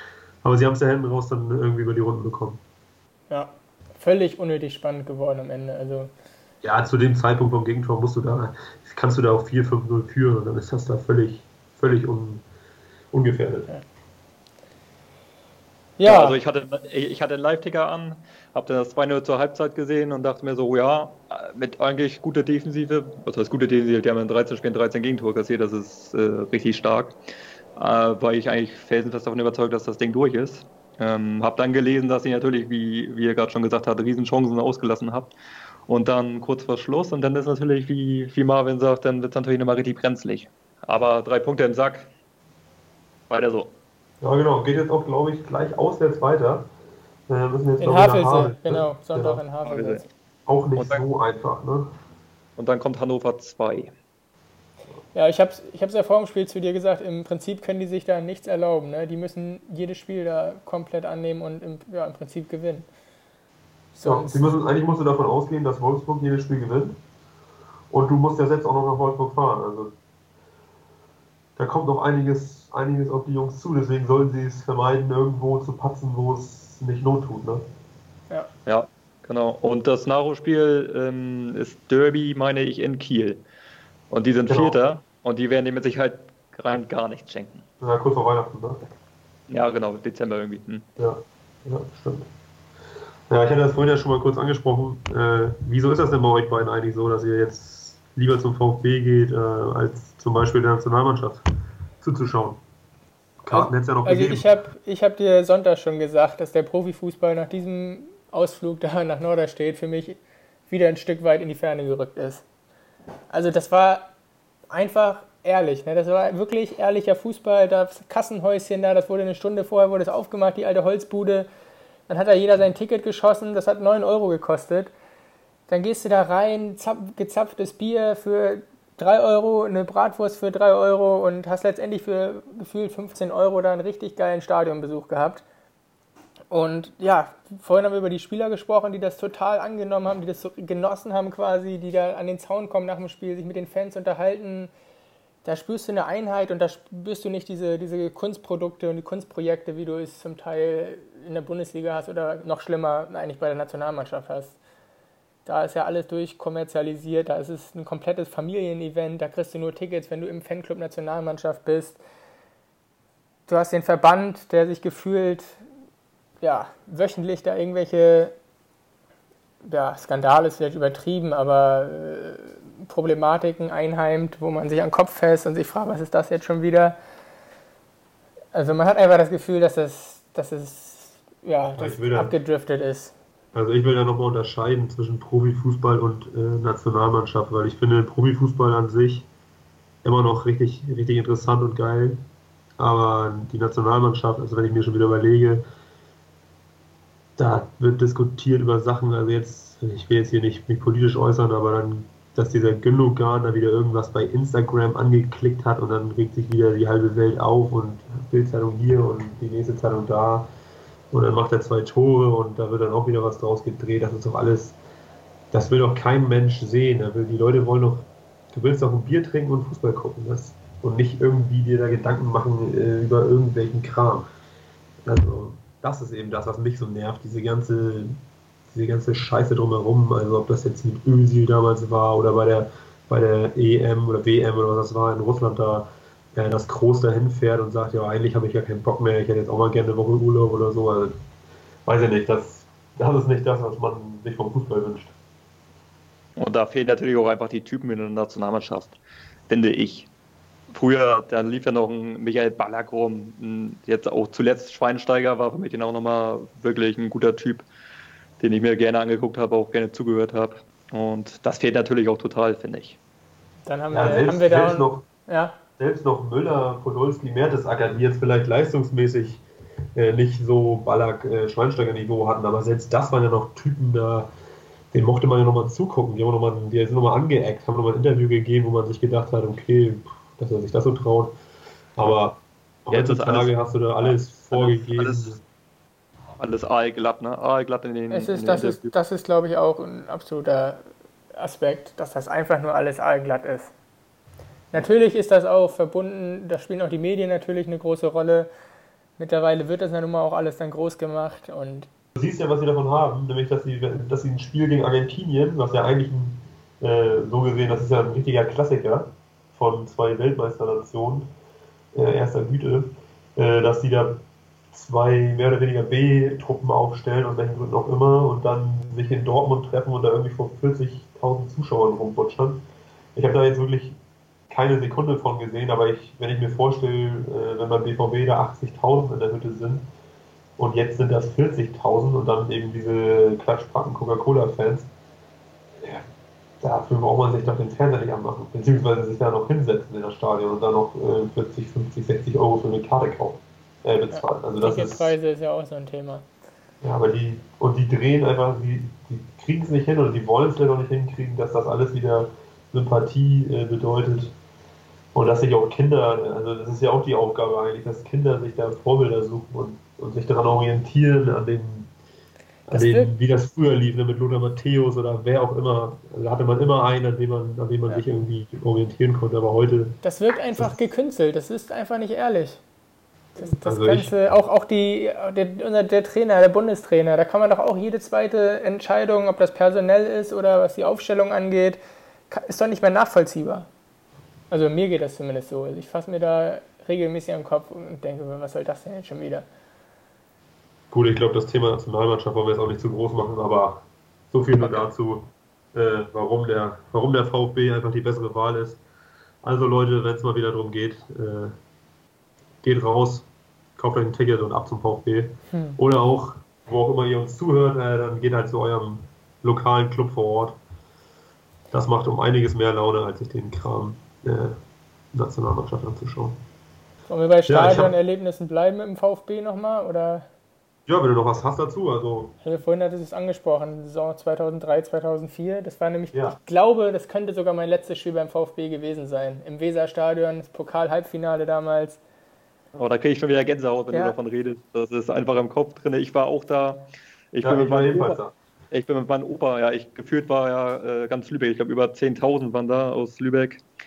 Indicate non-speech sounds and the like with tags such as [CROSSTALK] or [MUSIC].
Aber sie haben es ja hinten raus dann irgendwie über die Runden bekommen. Ja, völlig unnötig spannend geworden am Ende. Also ja, zu dem Zeitpunkt vom Gegentor musst du da, kannst du da auch 4-5-0 führen und dann ist das da völlig, völlig un, ungefährdet. Ja. Ja. Also ich hatte, ich hatte einen Live-Ticker an, habe dann das 2-0 zur Halbzeit gesehen und dachte mir so, ja, mit eigentlich guter Defensive, was heißt gute Defensive, die haben in 13 Spielen 13 Gegentore kassiert, das ist äh, richtig stark. Äh, war ich eigentlich felsenfest davon überzeugt, dass das Ding durch ist. Ähm, habe dann gelesen, dass ihr natürlich, wie, wie ihr gerade schon gesagt habt, Riesenchancen ausgelassen habt. Und dann kurz vor Schluss und dann ist natürlich, wie, wie Marvin sagt, dann wird es natürlich nochmal richtig brenzlig. Aber drei Punkte im Sack. Weiter so. Ja, genau. Geht jetzt auch, glaube ich, gleich auswärts weiter. Äh, müssen jetzt in Havelse, genau. Sonntag genau. in Havelse. Auch nicht dann, so einfach, ne? Und dann kommt Hannover 2. Ja, ich habe es ich ja vor dem Spiel zu dir gesagt, im Prinzip können die sich da nichts erlauben. Ne? Die müssen jedes Spiel da komplett annehmen und im, ja, im Prinzip gewinnen. Ja, sie müssen, eigentlich musst du davon ausgehen, dass Wolfsburg jedes Spiel gewinnt. Und du musst ja selbst auch noch nach Wolfsburg fahren. Also da kommt noch einiges, einiges auf die Jungs zu. Deswegen sollen sie es vermeiden, irgendwo zu patzen, wo es nicht not tut. Ne? Ja. ja, genau. Und das Nachholspiel ähm, ist Derby, meine ich, in Kiel. Und die sind genau. Vierter und die werden dem mit Sicherheit rein gar nichts schenken. Ja, kurz vor Weihnachten, ne? Ja, genau, Dezember irgendwie. Hm. Ja, ja, stimmt. Ja, ich hatte das vorhin ja schon mal kurz angesprochen. Äh, wieso ist das denn bei euch beiden eigentlich so, dass ihr jetzt lieber zum VfB geht, äh, als zum Beispiel der Nationalmannschaft zuzuschauen? Karten hätte ja noch also gegeben. Ich habe ich hab dir Sonntag schon gesagt, dass der Profifußball nach diesem Ausflug da [LAUGHS] nach Norderstedt für mich wieder ein Stück weit in die Ferne gerückt ist. Also das war einfach ehrlich. Ne? Das war wirklich ehrlicher Fußball. Das Kassenhäuschen da, das wurde eine Stunde vorher wurde es aufgemacht, die alte Holzbude. Dann hat da jeder sein Ticket geschossen, das hat 9 Euro gekostet. Dann gehst du da rein, gezapftes Bier für 3 Euro, eine Bratwurst für 3 Euro und hast letztendlich für gefühlt 15 Euro da einen richtig geilen Stadionbesuch gehabt. Und ja, vorhin haben wir über die Spieler gesprochen, die das total angenommen haben, die das so genossen haben quasi, die da an den Zaun kommen nach dem Spiel, sich mit den Fans unterhalten. Da spürst du eine Einheit und da spürst du nicht diese, diese Kunstprodukte und die Kunstprojekte, wie du es zum Teil in der Bundesliga hast oder noch schlimmer eigentlich bei der Nationalmannschaft hast. Da ist ja alles durchkommerzialisiert, da ist es ein komplettes Familienevent, da kriegst du nur Tickets, wenn du im Fanclub Nationalmannschaft bist. Du hast den Verband, der sich gefühlt ja, wöchentlich da irgendwelche ja, Skandale ist vielleicht übertrieben, aber äh, Problematiken einheimt, wo man sich an den Kopf fest und sich fragt, was ist das jetzt schon wieder? Also man hat einfach das Gefühl, dass es, dass es ja, das abgedriftet ist. Also ich will da nochmal unterscheiden zwischen Profifußball und äh, Nationalmannschaft, weil ich finde Profifußball an sich immer noch richtig, richtig interessant und geil. Aber die Nationalmannschaft, also wenn ich mir schon wieder überlege, da wird diskutiert über Sachen, also jetzt, ich will jetzt hier nicht mich politisch äußern, aber dann, dass dieser Gündogan da wieder irgendwas bei Instagram angeklickt hat und dann regt sich wieder die halbe Welt auf und Bildzeitung hier und die nächste Zeitung da und dann macht er zwei Tore und da wird dann auch wieder was draus gedreht. Das ist doch alles, das will doch kein Mensch sehen. die Leute wollen doch, du willst doch ein Bier trinken und Fußball gucken das, und nicht irgendwie dir da Gedanken machen äh, über irgendwelchen Kram. Also, das ist eben das, was mich so nervt, diese ganze, diese ganze Scheiße drumherum. Also, ob das jetzt mit Özil damals war oder bei der, bei der EM oder WM oder was das war in Russland da ja, das Groß dahin fährt und sagt, ja, eigentlich habe ich ja keinen Bock mehr, ich hätte jetzt auch mal gerne eine Woche Urlaub oder so. Also, weiß ich nicht, das, das ist nicht das, was man sich vom Fußball wünscht. Und da fehlen natürlich auch einfach die Typen in der Nationalmannschaft, finde ich. Früher, da lief ja noch ein Michael Ballack rum, jetzt auch zuletzt Schweinsteiger war für mich den auch nochmal wirklich ein guter Typ, den ich mir gerne angeguckt habe, auch gerne zugehört habe. Und das fehlt natürlich auch total, finde ich. Dann haben, ja, wir, selbst, haben wir da noch, ja selbst noch Müller, Podolski, Mertesacker, die jetzt vielleicht leistungsmäßig äh, nicht so Ballack, äh, Schweinsteiger-Niveau hatten, aber selbst das waren ja noch Typen da, den mochte man ja nochmal zugucken. Die, haben noch mal, die sind nochmal angeeckt, haben nochmal ein Interview gegeben, wo man sich gedacht hat, okay, dass er sich das so traut. Aber heutzutage hast du da alles vorgegeben. Alles, alles aalglatt, ne? Aalglatt in den. Es ist, in das, ist, das ist, glaube ich, auch ein absoluter Aspekt, dass das einfach nur alles aalglatt ist. Natürlich ist das auch verbunden, da spielen auch die Medien natürlich eine große Rolle. Mittlerweile wird das ja nun mal auch alles dann groß gemacht und Du siehst ja, was sie davon haben, nämlich dass sie, dass sie ein Spiel gegen Argentinien, was ja eigentlich ein, äh, so gesehen, das ist ja ein richtiger Klassiker von zwei Weltmeisternationen äh, erster Güte, äh, dass sie da zwei mehr oder weniger B-Truppen aufstellen, und welchen Gründen auch immer, und dann sich in Dortmund treffen und da irgendwie vor 40.000 Zuschauern rumbutschern. Ich habe da jetzt wirklich keine Sekunde von gesehen, aber ich, wenn ich mir vorstelle, äh, wenn beim BVB da 80.000 in der Hütte sind und jetzt sind das 40.000 und dann eben diese Klatschpacken Coca-Cola-Fans, ja, dafür braucht man sich doch den Fernseher nicht anmachen, beziehungsweise sich da noch hinsetzen in das Stadion und dann noch äh, 40, 50, 60 Euro für eine Karte kaufen, äh, bezahlen. Also das ist, Preise ist ja auch so ein Thema. Ja, aber die, und die drehen einfach, die, die kriegen es nicht hin oder die wollen es leider nicht hinkriegen, dass das alles wieder Sympathie äh, bedeutet und dass sich auch Kinder, also das ist ja auch die Aufgabe eigentlich, dass Kinder sich da Vorbilder suchen und, und sich daran orientieren, an den, das den, wie das früher lief, ne, mit Lothar Matthäus oder wer auch immer. Da hatte man immer einen, an dem man, an dem man ja. sich irgendwie orientieren konnte. Aber heute. Das wirkt einfach das gekünstelt. Das ist einfach nicht ehrlich. Das, das also Ganze, ich, auch, auch die, der, der Trainer, der Bundestrainer, da kann man doch auch jede zweite Entscheidung, ob das personell ist oder was die Aufstellung angeht, ist doch nicht mehr nachvollziehbar. Also mir geht das zumindest so. Also ich fasse mir da regelmäßig am Kopf und denke, was soll das denn jetzt schon wieder? Gut, ich glaube, das Thema Nationalmannschaft wollen wir jetzt auch nicht zu groß machen, aber so viel nur dazu, äh, warum, der, warum der VfB einfach die bessere Wahl ist. Also Leute, wenn es mal wieder darum geht, äh, geht raus, kauft euch ein Ticket und ab zum VfB. Hm. Oder auch, wo auch immer ihr uns zuhört, äh, dann geht halt zu eurem lokalen Club vor Ort. Das macht um einiges mehr Laune, als sich den Kram äh, Nationalmannschaft anzuschauen. Sollen wir bei Stadionerlebnissen ja, bleiben mit dem VfB nochmal? Oder? Ja, wenn du noch was hast dazu. Also. Ja, vorhin hattest du es angesprochen, Saison 2003, 2004. Das war nämlich, ja. ich glaube, das könnte sogar mein letztes Spiel beim VfB gewesen sein. Im Weserstadion, das Pokal-Halbfinale damals. Aber da kriege ich schon wieder Gänsehaut, wenn ja. du davon redest. Das ist einfach im Kopf drin. Ich war auch da. Ich, ja, bin, mit meinem Opa, ich bin mit meinem Opa, ja, ich gefühlt war ja äh, ganz Lübeck. Ich glaube, über 10.000 waren da aus Lübeck.